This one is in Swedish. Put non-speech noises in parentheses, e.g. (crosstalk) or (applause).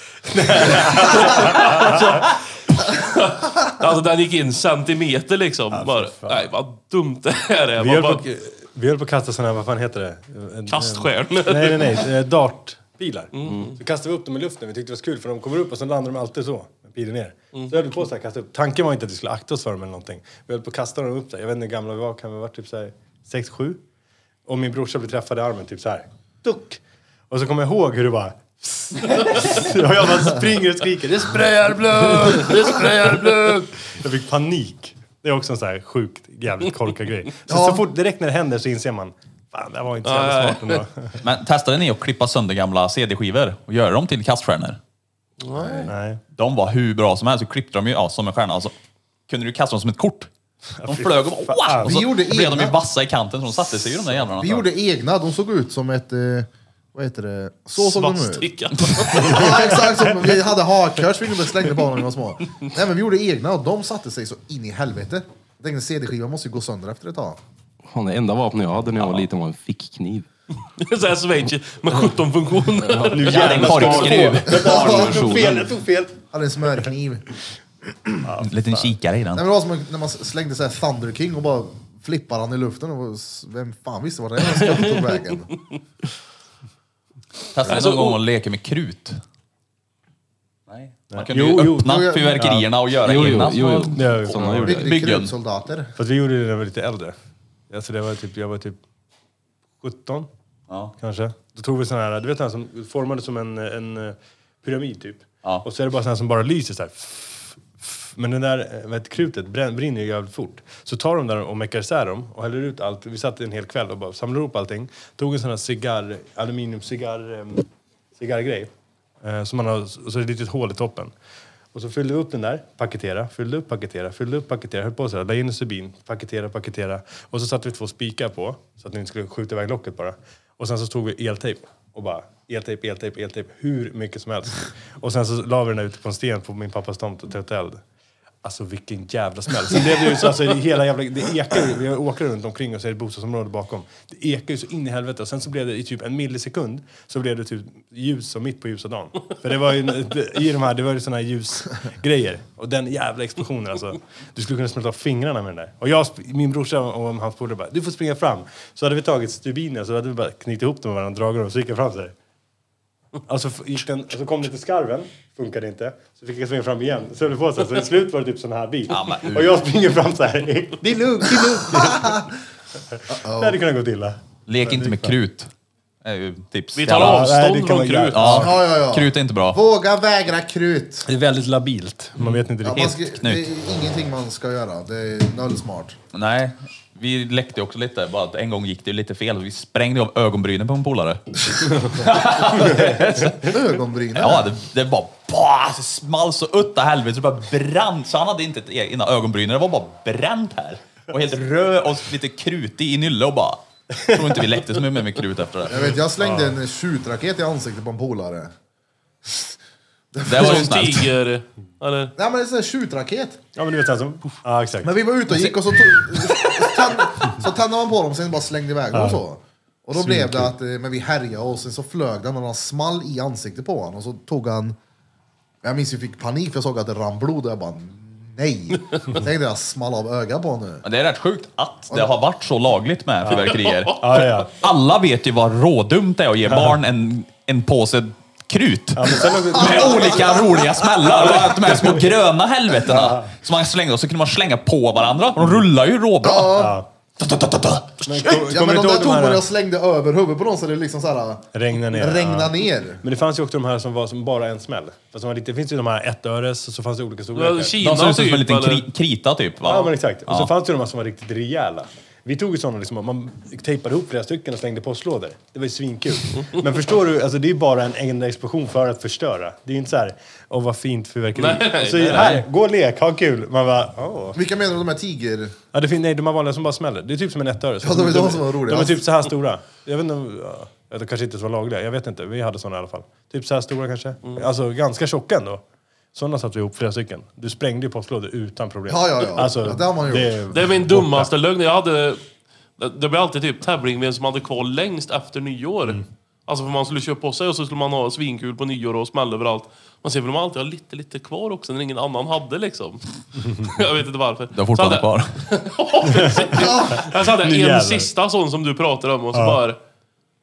(laughs) alltså den gick in centimeter liksom. bara, nej vad dumt det här är. Vi höll bara, på, Vi höll på att kasta såna här, vad fan heter det? Kaststjärnor. Nej, nej, nej. eh, Dartpilar. Så kastade vi upp dem i luften. Vi tyckte det var så kul för de kommer upp och så landar de alltid så. Med pilen ner. Så höll vi på här, kasta upp. Tanken var inte att vi skulle akta oss för dem eller någonting. Vi höll på att kasta dem upp där. Jag vet inte hur gamla vi var. Kan vi ha varit typ så här 6-7? Och min brorsa blev träffad i armen typ så här. Duck! Och så kommer jag ihåg hur det bara... (laughs) och jag bara springer och skriker. Det sprayar blod! Det sprayar blod! Jag fick panik. Det är också en sån här sjukt jävligt korkad grej. Så, Ja. så fort direkt när det händer så inser man Fan, det var inte så jävla smart ändå. (laughs) Men testade ni att klippa sönder gamla CD-skivor och göra dem till kaststjärnor? Nej. De var hur bra som helst. Så klippte de ju ja, som en stjärna. Alltså, kunde du kasta dem som ett kort. De flög och bara wow! Och Vi så gjorde blev de ju egna. vassa i kanten så de satte sig ju de där jävlarna. Vi gjorde egna, de såg ut som ett... Eh, vad heter det? Så såg de ut. Ja, (laughs) exakt som vi hade hakkors vi slängde på dem när vi var små. Nej men vi gjorde egna och de satte sig så in i helvete. Jag tänkte CD-skivan måste ju gå sönder efter ett tag. Fan, det enda vapen jag hade när jag var liten var en fickkniv. (laughs) Så här Schweiz med 17 funktioner. Nu (laughs) en korkskruv. fel, jag tog fel. Hade en smörkniv. En liten kikare i den. Nej, men det var som när man slängde så här Thunder King och bara flippade han i luften. Och vem fan visste vad det här skulle tog vägen? Testade ni någon gång att leka med krut? Nej. Man kunde Jo, ju jo, öppna jo, ja. fyrverkerierna och göra Jo, jo, egna. jo, jo. Sådana gjorde jag. Byggde Byggen. krutsoldater. Fast vi gjorde det när jag var lite äldre. Alltså det var typ, jag var typ 17 Ja. kanske. Då tog vi sån här, du vet den som formade som en, en eh, pyramid typ. Ja. Och så är det bara här som bara lyser så här. Men den där eh, heter, krutet brän, brinner ju jävligt fort. Så tar de där och meckar isär dem och häller ut allt. Vi satt en hel kväll och bara samlade ihop allting. Tog en sån här cigarr, aluminiumcigarr, eh, cigarrgrej. Eh, som man har, och så är det ett litet hål i toppen. Och så fyllde vi upp den där, paketera, fyllde upp, paketera, fyllde upp, paketera, höll på så här, la in subin, paketera, paketera. Och så satte vi två spikar på, så att den inte skulle skjuta iväg locket bara. Och sen så tog vi eltejp och bara eltejp, eltejp, eltejp, hur mycket som helst. Och sen så la vi den där ute på en sten på min pappas tomt och tänkte eld. Alltså vilken jävla smäll. Sen blev det ju så, alltså, hela jävla, det ekar ju, vi åker runt omkring och ser ett bostadsområde bakom. Det ekar ju så in i helvete och sen så blev det i typ en millisekund så blev det typ ljus som mitt på ljusa dagen. För det var ju, i de här, det var ju såna här ljusgrejer. Och den jävla explosionen alltså. Du skulle kunna smälta av fingrarna med den där. Och jag, min brorsa och hans polare bara, du får springa fram. Så hade vi tagit stubiner så hade vi bara knutit ihop dem med varandra, dragit dem och så gick jag fram så här. Alltså gick den, så kom det till skarven, funkade inte. Så fick jag springa fram igen. Så höll det på så, här, så till slut var det typ sån här bil. Ja, men- och jag springer fram så här. Det är lugnt, det är lugnt. (laughs) Det hade kunnat gå illa. Lek inte med krut. Det är ju tips. Vi tar Jävla- nej, det avstånd kan från krut. Ja, Ja, ja, ja. krut är inte bra. Våga vägra krut. Det är väldigt labilt. Man vet inte Ja, riktigt. man ska, det knut. är ingenting man ska göra. Det är noll smart. Nej, vi läckte också lite. Bara att en gång gick det lite fel. Vi sprängde av ögonbrynen på en polare. (laughs) Ögonbrynen. Ja, det, det bara bah, det small så utta helvete. Det bara brann. Så han hade inte ett egna ögonbryn. Det var bara bränt här. Och helt röd och lite krutig i nylle och bara... Jag tror inte vi läckte så mycket med krut efter det. Jag vet, jag slängde en skjutraket i ansiktet på en polare. Det var ju Som snällt. tiger... Eller? Nej men det är en sån här skjutraket. Ja men du vet alltså. Ja exakt. Men vi var ute och gick och så, tog, så, tände, så tände man på dem och sen bara slängde iväg dem och så. Och då blev det att eh, men vi härjade och sen så flög den och den small i ansiktet på honom. Och så tog han... Jag minns jag fick panik för jag såg att det rann blod och jag bara nej. Jag tänkte jag small av ögat på honom nu. Men det är rätt sjukt att det har varit så lagligt med fyrverkerier. Ja, ja, ja. Alla vet ju vad rådumt det är att ge barn en, en påse krut. Ja, men sen också, Med olika roliga smällar. De här små gröna helvetena som man slängde och så kunde man slänga på varandra. Och de rullar ju råbra. ja. Men, kom, Ja men de där tog man här? och slängde över huvudet på någon så det liksom såhär Regna ner. regna ja. ner. Men det fanns ju också de här som var som bara en smäll. Fast de var lite, det finns ju de här ettöres och så fanns det olika Ja, storlekar. Kina De ser ut som typ, en liten eller? kri krita typ. Va? Ja men exakt. Och så Ja. fanns det ju de här som var riktigt rejäla. Vi tog ju sådana liksom, man tejpade ihop flera stycken och slängde postlådor. Det var ju svinkul. Men förstår du, alltså det är bara en enda explosion för att förstöra. Det är ju inte så här, åh vad fint fyrverkeri. Nej, nej, så nej, här, nej. gå och lek, ha kul. Man bara, åh. Vilka menar du de här tiger... Ja, det finns, nej, de här vanliga som bara smäller. Det är typ som en ettöre. Ja, de är de som var roliga. De är typ så här stora. Jag vet inte ja, de kanske inte så var lagliga. Jag vet inte. Vi hade såna i alla fall. Typ så här stora kanske. Mm. Alltså ganska tjocka ändå. Sådana satte vi ihop flera stycken. Du sprängde ju postlådor utan problem. Ja, ja, ja. Alltså, Ja, det har man gjort. Det är min dummaste lögn. Jag hade... Det det blev alltid typ tävling vem som hade kvar längst efter nyår. Alltså för man skulle köpa på sig och så skulle man ha svinkul på nyår och smälla överallt. Man ser vill man alltid ha lite, lite kvar också när ingen annan hade liksom. (laughs) jag vet inte varför. Du har fortfarande kvar. (laughs) Ja, precis. (laughs) Jag så hade jag en sista sån som du pratar om och så bara...